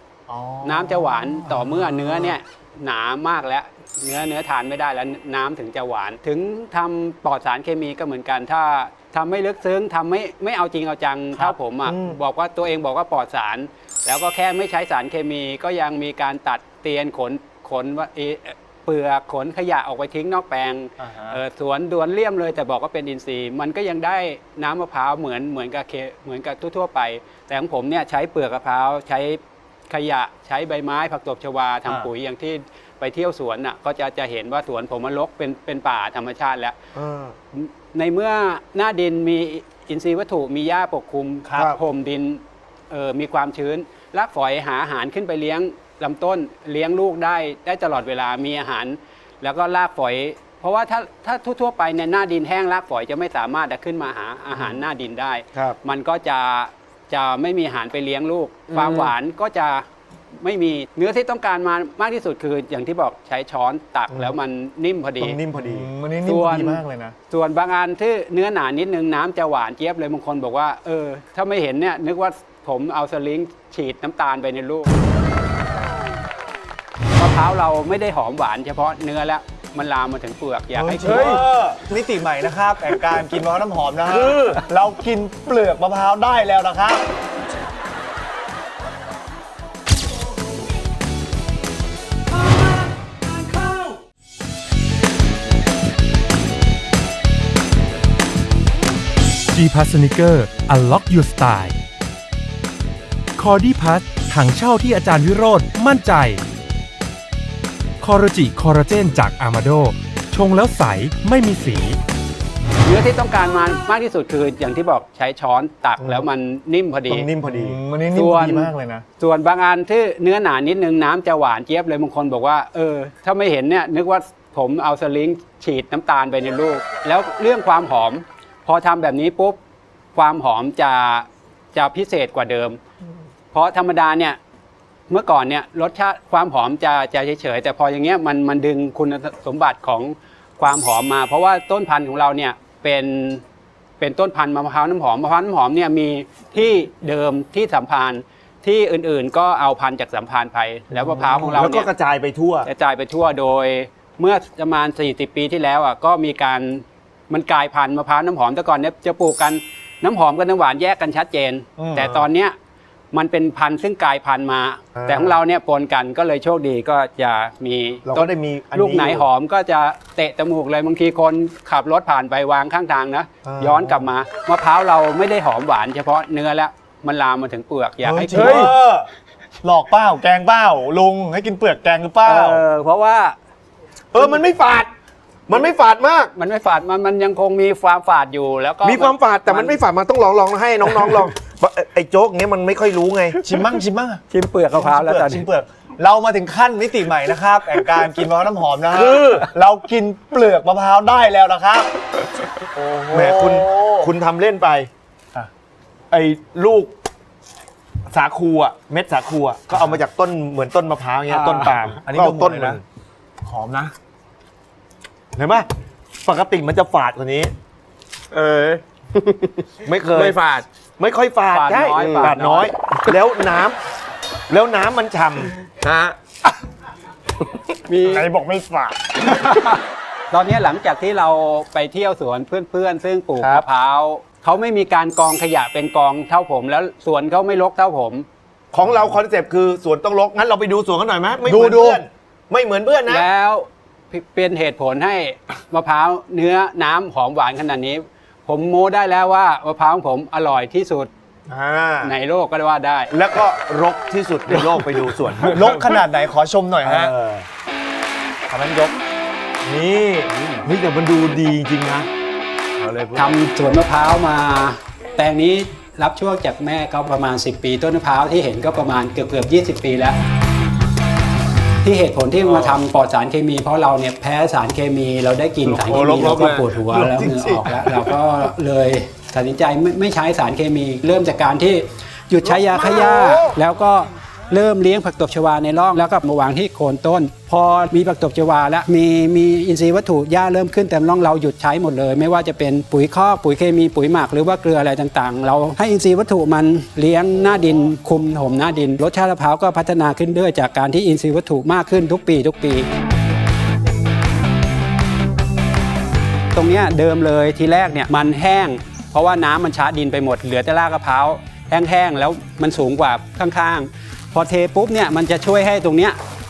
อ๋อน้ำจะหวานต่อเมื่อเนื้อเนี่ยหนามากแล้ว เนื้อเนื้อทานไม่ได้แล้วน้ำถึงจะหวาน ถึงทำปลอดสารเคมีก็เหมือนกัน ถ้าทำไม่ลึกซึ้งทำไม่ไม่เอาจริงเอาจังเท่าผมอะบอกว่าตัวเองบอกว่าปลอดสาร แล้วก็แค่ไม่ใช้สารเคมีก็ยังมีการตัดเตียนขนขนว่าเอ่อเปลือกขนขยะออกไปทิ้งนอกแปลงอ่าฮะ เอ่อสวนดวนเลี่ยมเลยแต่บอกว่าเป็นอินทรีย์ มันก็ยังได้น้ำมะพร้าวเหมือนเหมือนกับเคเหมือนกับทั่วๆไป แต่ของผมเนี่ยใช้เปลือกมะพร้าวใช้ขยะใช้ใบไม้ผักตบชวาทำอ่า ปุ๋ยอย่างที่ไปเที่ยวสวนน่ะก็จะจะเห็นว่าสวนผมมันรกเป็นเป็นป่าธรรมชาติแล้วในเมื่อหน้าดินมีอินทรีย์วัตถุมีหญ้าปกคลุมครับห่มดินเอ่อมีความชื้น รากฝอยหาอาหารขึ้นไปเลี้ยงลำต้นเลี้ยงลูกได้ได้ตลอดเวลามีอาหาร แล้วก็รากฝอย เพราะว่าถ้าถ้าทั่วๆไปเนี่ยหน้าดินแห้งรากฝอยจะไม่สามารถจะขึ้นมาหาอาหารหน้าดินได้ ครับมันก็จะจะไม่มีอาหารไปเลี้ยงลูกความหวานก็จะไม่มีเนื้อที่ต้องการมามากที่สุดคือ อย่างที่บอกใช้ช้อนตักแล้วมันนิ่มพอดี ต้องนิ่มพอดีมันนี่นิ่มส่วนดีมากเลยนะ ส่วนบางอันที่เนื้อหนานิดนึงน้ำจะหวานเจี๊ยบเลยบางคนบอกว่าเออถ้าไม่เห็นเนี่ยนึกว่า ผมเอาสลิงฉีดน้ำตาลไปในลูกมะพร้าวเราไม่ได้หอมหวานเฉพาะเนื้อแล้วมันลามมาถึงเปลือกอยากให้เฮ้ยมิติใหม่นะครับแห่งการกินมะพร้าวน้ำหอมนะฮะเรากินเปลือกมะพร้าวได้แล้วนะครับ G p a s s n i c e r Unlock Your Style คอดี้พัสถังเช่าที่อาจารย์วิโรธมั่นใจ คอร์จิคอร์เจนจากอามาโด ชงแล้วใสไม่มีสี เนื้อที่ต้องการมามากที่สุดคืออย่างที่บอกใช้ช้อนตักแล้วมันนิ่มพอดีต้องนิ่มพอดีมันนี่นิ่มส่วนดีมากเลยนะ ส่วนบางอันที่เนื้อหนานิดนึงน้ำจะหวานเจี๊ยบเลยบางคนบอกว่าเออ ถ้าไม่เห็นเนี่ยนึกว่าผมเอาสลิงฉีดน้ำตาลไปในลูก แล้วเรื่องความหอม พอทำแบบนี้ปุ๊บความหอมจะจะพิเศษกว่าเดิม เพราะธรรมดาเนี่ยเมื่อก่อนเนี่ยรสชาติความหอมจะจะเฉยๆแต่พออย่างเงี้ยมันมันดึงคุณสมบัติของความหอมมา เพราะว่าต้นพันธุ์ของเราเนี่ยเป็นเป็นต้นพันธุ์มะพร้าวน้ำหอมมะพร้าวน้ำหอมเนี่ยมีที่เดิมที่สัมพันธ์ที่อื่นๆก็เอาพันธุ์จากสัมพันธ์ไปแล้วมะพร้าวของเราแล้วก็เนี่ยกระจายไปทั่ว กระจายไปทั่วโดยเมื่อประมาณ 40 ปีที่แล้วอะก็มีการมันกลายพันธุ์มะพร้าวน้ำหอมแต่ก่อนเนี่ยจะปลูกกันน้ำหอมกับน้ำหวานแยกกันชัดเจน อืม แต่ตอนเนี้ย มันเป็นพันธุ์ซึ่งกลายพันธุ์มา อ่า แต่ของเราเนี่ยปนกันก็เลยโชคดีก็จะมีเราก็ได้มีอันนี้ลูกไหนหอมก็จะเตะจมูกเลยบางทีคนขับรถผ่านไปวางข้างทางนะอ่าย้อนกลับมามะพร้าวเราไม่ได้หอมหวานเฉพาะเนื้อแล้วมันลามมาถึงเปลือกอยากให้เฮ้ยหลอกเป้าแกงเป้าลุงให้กินเปลือกแกงหรือเปล่าเออเพราะว่าเออมันไม่ฝาด มันไม่ฝาดมาก มันไม่ฝาดมันมันยังคงมีความฝาดอยู่แล้วก็มีความฝาดแต่มันไม่ฝาดมันต้องลองลองให้น้องๆลอง ไอ้โจ๊กเนี้ยมันไม่ค่อยรู้ไง ชิมมั่งชิมมั่งชิมเปลือกมะพร้าวแล้วตอนชินี้มเปลือกเรามาถึงขั้นมิติใหม่นะครับแห่งการกินมะพร้าวน้ำหอมนะฮะคือ เรากินเปลือกมะพร้าวได้แล้วนะครับแหมคุณคุณทำเล่นไปอะ ไอ้ลูกสาคูอะเม็ดสาคูอะก็เอามาจากต้นเหมือนต้นมะพร้าวเงี้ยต้นปาล์มอันนี้ก็ดเอามต้นเลยมันะนหอมนะเห็นไหมปกติมันจะฝาดกว่านี้ เออ ไม่เคยไม่ฝาด ไม่ค่อยฝาดฝาดใช่น้อยฝาฝาดดน้อยน้อยแล้วน้ำแล้วน้ำมันฉ่ฮะ มีไหนบอกไม่ฝาด ตอนนี้หลังจากที่เราไปเที่ยวสวนเพื่อนๆ ซึ่งปลูกครับมะพร้าวเขาไม่มีการกองขยะเป็นกองเท่าผม แล้วสวนเขาไม่รกเท่าผมำของเราคอนเซปต์คือสวนต้องรกงั้นเราไปดูสวนกันหน่อยไหมไม่เหดูมือนดู เพื่อนไม่เหมือนเพื่อนนะ แล้วเป็นเหตุผลให้มะพร้าวเนื้อน้ำหอมหวานขนาดนี้ ผมโม้ได้แล้วว่ามะพร้าวของผมอร่อยที่สุดอ่าในโลกก็ว่าได้ แล้วก็รกที่สุดในโลกไปดูสวนลกขนาดไหนขอชมหน่อยฮะเออทำนั้นยก นี่เฮ้ยแต่มันดูดีจริงๆนะทำสวนมะพร้าวมา แปลงนี้รับช่วงจากแม่ก็ประมาณ 10 ปี ต้นมะพร้าวที่เห็นก็ประมาณเกือบเกือบ20 ปีแล้ว ที่เหตุผลที่มาทำปลอดสารเคมี เพราะเราเนี่ยแพ้สารเคมีเราได้กลินสารเคโอ้ลมีบๆเราก็เลยปวดหัวลบแล้วจริเหงๆงื่อออกแล้วเราก็เลยตัดสินใจไม่ไม่ใช้สารเคมี เริ่มจากการที่หยุดใช้ยาฆ่าหญ้าแล้วก็ เริ่มเลี้ยงผักตบชวาในร่องแล้วก็มาวางที่โคนต้น พอมีผักตบชวาแล้วมีมีอินทรีย์วัตถุหญ้าเริ่มขึ้นเต็มร่องเราหยุดใช้หมดเลย ไม่ว่าจะเป็นปุ๋ยคอกปุ๋ยเคมีปุ๋ยหมักหรือว่าเกลืออะไรต่างๆ เราให้อินทรีย์วัตถุมันเลี้ยงหน้าดินคุมห่มหน้าดินรสชาติมะพร้าวก็พัฒนาขึ้นด้วยจากการที่อินทรีย์วัตถุมากขึ้นทุกปี ทุกปีตรงเนี้ยเดิมเลยทีแรกเนี่ยมันแห้ง เพราะว่าน้ำมันชะดินไปหมดเหลือแต่รากมะเพร้าแห้งๆแล้วมันสูงกว่าข้างๆ พอเทปุ๊บเนี่ยมันจะช่วยให้ตรงเนี้ย